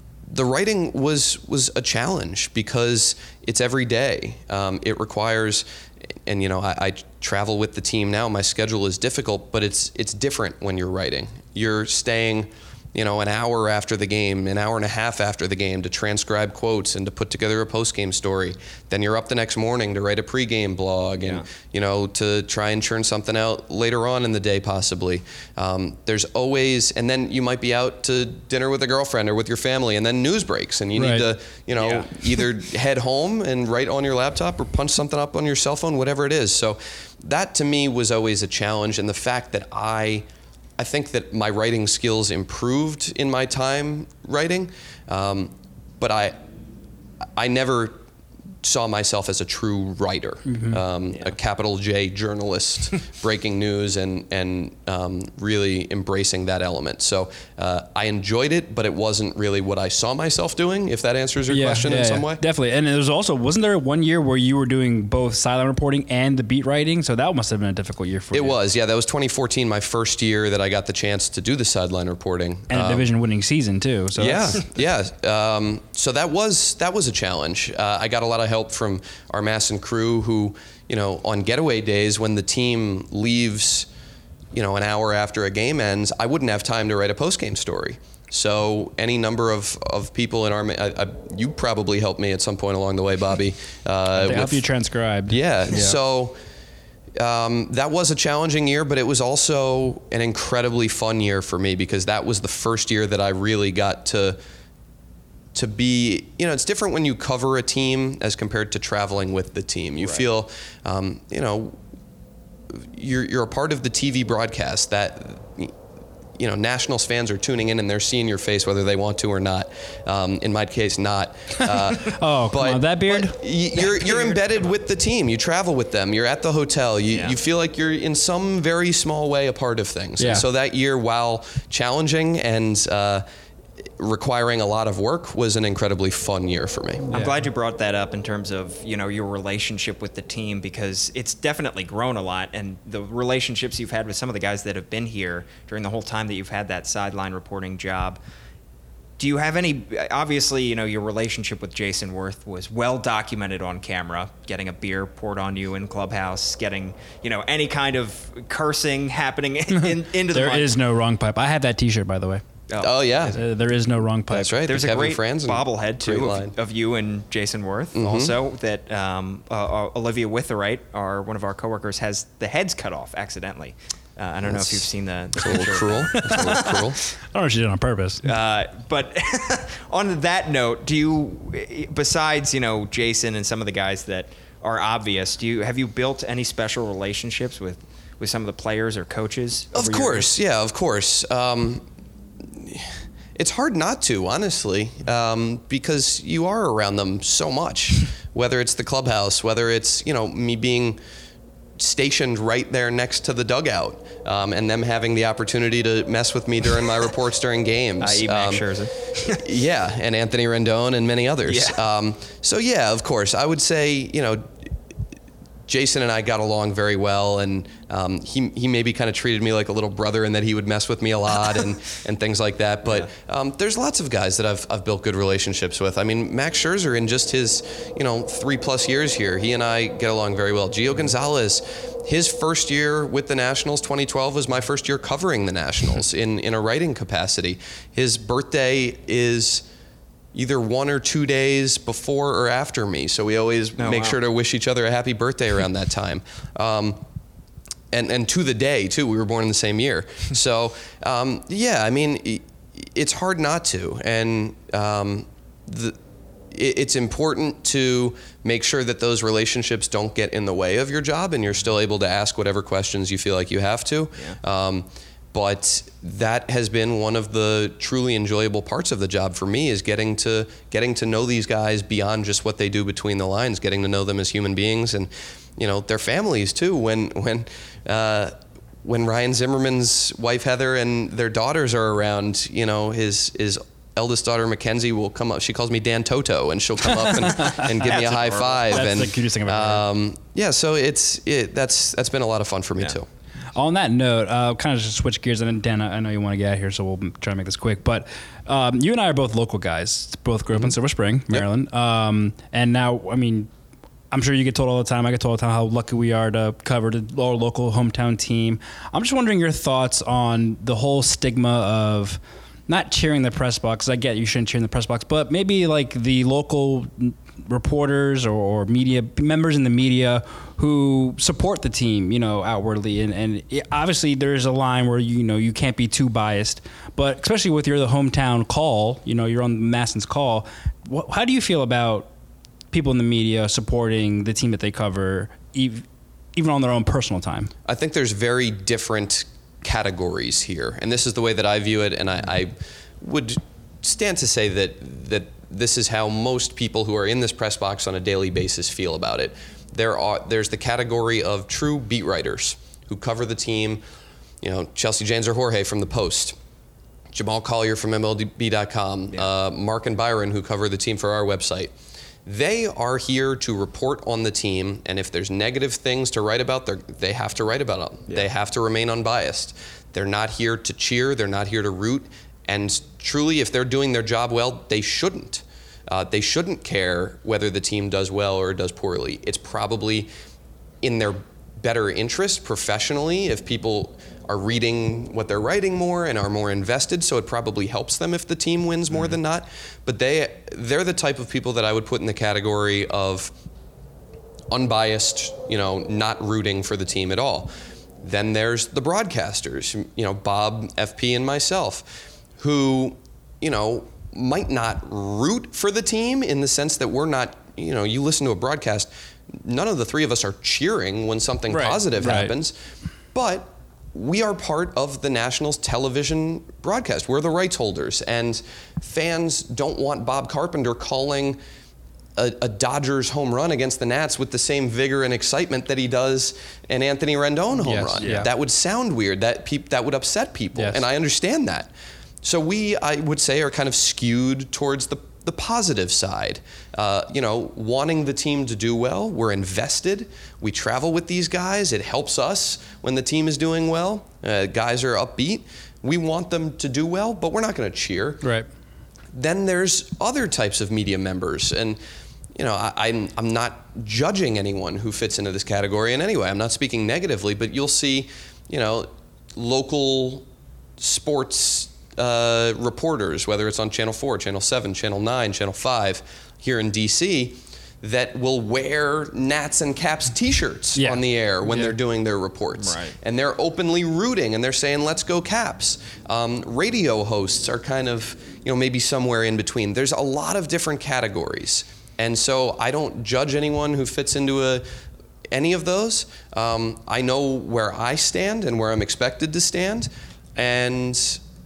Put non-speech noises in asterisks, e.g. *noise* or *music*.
the writing was was a challenge because it's every day. Um, it requires, and you know, I, I travel with the team now. My schedule is difficult, but it's it's different when you're writing. You're staying you know, an hour after the game, an hour and a half after the game to transcribe quotes and to put together a post-game story. Then you're up the next morning to write a pre-game blog and, Yeah. you know, to try and churn something out later on in the day, possibly. Um, there's always, and then you might be out to dinner with a girlfriend or with your family, and then news breaks, and you Right. need to, you know, Yeah. *laughs* either head home and write on your laptop or punch something up on your cell phone, whatever it is. So that to me was always a challenge, and the fact that I. I think that my writing skills improved in my time writing, um, but I, I never saw myself as a true writer, um, a capital J journalist, *laughs* breaking news and and um, really embracing that element. So uh, I enjoyed it, but it wasn't really what I saw myself doing. If that answers your question in some way. Definitely. And there's also wasn't there one year where you were doing both sideline reporting and the beat writing? So that must have been a difficult year for you. It was, yeah. That was 2014, my first year that I got the chance to do the sideline reporting. And a Um, division winning season too. So yeah, yeah. Um, so that was that was a challenge. Uh, I got a lot of help from our MASN crew, who, you know, on getaway days when the team leaves, you know, an hour after a game ends, I wouldn't have time to write a post game story. So any number of, of people in our, I, I, you probably helped me at some point along the way, Bobby. *laughs* Uh, help with- you transcribed. yeah. So um, that was a challenging year, but it was also an incredibly fun year for me because that was the first year that I really got to to be. You know, it's different when you cover a team as compared to traveling with the team. You feel, um, you know, you're you're a part of the TV broadcast that. You know, Nationals fans are tuning in and they're seeing your face whether they want to or not. Um, in my case, not. *laughs* Uh, Oh, come on, that beard? but you're you're embedded with the team. You travel with them. You're at the hotel. You Yeah. you feel like you're in some very small way a part of things. Yeah. And so that year, while challenging and uh, requiring a lot of work, was an incredibly fun year for me. I'm glad you brought that up in terms of you know your relationship with the team because it's definitely grown a lot, and the relationships you've had with some of the guys that have been here during the whole time that you've had that sideline reporting job. Do you have any? Obviously, you know your relationship with Jayson Werth was well documented on camera. Getting a beer poured on you in clubhouse, getting you know any kind of cursing happening *laughs* in, in, into the There mic. is no wrong pipe. I have that T-shirt by the way. Oh yeah, Uh, there is no wrong pipe. that's right. There's the a Kevin great Franzen bobblehead too great of, of you and Jayson Werth. Mm-hmm. Also, that um, uh, uh, Olivia Witherite, our one of our coworkers, has the heads cut off accidentally. Uh, I don't know if you've seen the. the It's a little picture. cruel. It's a little *laughs* cruel. I don't know if she did it on purpose. Uh, but *laughs* on that note, do you, besides you know Jason and some of the guys that are obvious, do you have you built any special relationships with with some of the players or coaches? Of over your- course, yeah, of course. Um, it's hard not to, honestly, um, because you are around them so much. Whether it's the clubhouse, whether it's you know me being stationed right there next to the dugout, um, and them having the opportunity to mess with me during my reports during *laughs* games. i.e. Um, Scherzer. yeah, and Anthony Rendon and many others. Yeah. Um, so yeah, of course, I would say you know Jason and I got along very well, and um, he he maybe kind of treated me like a little brother, and that he would mess with me a lot and *laughs* and things like that. But um, there's lots of guys that I've I've built good relationships with. I mean, Max Scherzer in just his you know three plus years here, he and I get along very well. Gio Gonzalez. His first year with the Nationals, 2012, was my first year covering the Nationals *laughs* in, in a writing capacity. His birthday is either one or two days before or after me. So we always Oh, make wow. sure to wish each other a happy birthday around that time. Um, and, and to the day, too. We were born in the same year. *laughs* So, um, yeah, I mean, it's hard not to. And um, the, it's important to make sure that those relationships don't get in the way of your job and you're still able to ask whatever questions you feel like you have to. Um, but that has been one of the truly enjoyable parts of the job for me is getting to getting to know these guys beyond just what they do between the lines, getting to know them as human beings and you know their families too. When when uh, when Ryan Zimmerman's wife Heather and their daughters are around, you know his his eldest daughter Mackenzie will come up. She calls me Dan Toto, and she'll come up and, *laughs* and give me a high five. That's and the cutest thing I've ever um, yeah, so it's it, that's that's been a lot of fun for me Yeah. too. On that note, uh, kind of just switch gears, and then Dan, I know you want to get out of here, so we'll try to make this quick. But um, you and I are both local guys. Both grew up in Silver Spring, Maryland, um, and now, I mean, I'm sure you get told all the time. I get told all the time how lucky we are to cover the, our local hometown team. I'm just wondering your thoughts on the whole stigma of not cheering the press box. I get you shouldn't cheer in the press box, but maybe like the local reporters or, or media members in the media who support the team, you know, outwardly, and and it, obviously there's a line where you know you can't be too biased, but especially with your the hometown call, you know, you're on MASN's call. How do you feel about people in the media supporting the team that they cover, ev- even on their own personal time? I think there's very different categories here, and this is the way that I view it. And I, I would stand to say that that this is how most people who are in this press box on a daily basis feel about it. There are there's the category of true beat writers who cover the team. You know, Chelsea Janes or Jorge from the Post. Jamal Collier from MLB.com, uh, Mark and Byron, who cover the team for our website. They are here to report on the team, and if there's negative things to write about, they have to write about them. They have to remain unbiased. They're not here to cheer, they're not here to root, and truly, if they're doing their job well, they shouldn't. Uh, they shouldn't care whether the team does well or does poorly. It's probably in their better interest professionally if people are reading what they're writing more and are more invested so it probably helps them if the team wins more than not but they they're the type of people that I would put in the category of unbiased you know not rooting for the team at all then there's the broadcasters you know Bob FP and myself who you know might not root for the team in the sense that we're not you know you listen to a broadcast none of the three of us are cheering when something Right, positive right. happens but we are part of the Nationals television broadcast. We're the rights holders, and fans don't want Bob Carpenter calling a, a Dodgers home run against the Nats with the same vigor and excitement that he does an Anthony Rendon home Yes, run. yeah. That would sound weird. That peop, that would upset people, Yes. and I understand that. So we, I would say, are kind of skewed towards the the positive side. Uh, you know, wanting the team to do well. We're invested. We travel with these guys. It helps us when the team is doing well. Uh, guys are upbeat. We want them to do well, but we're not going to cheer. Right. Then there's other types of media members, and you know, I, I'm I'm not judging anyone who fits into this category in any way. I'm not speaking negatively, but you'll see, you know, local sports uh, reporters, whether it's on Channel 4, Channel 7, Channel 9, Channel 5 here in DC, that will wear Nats and Caps t shirts Yeah. on the air when Yeah. they're doing their reports. Right. And they're openly rooting and they're saying, let's go Caps. Um, radio hosts are kind of, you know, maybe somewhere in between. There's a lot of different categories. And so I don't judge anyone who fits into a, any of those. Um, I know where I stand and where I'm expected to stand, and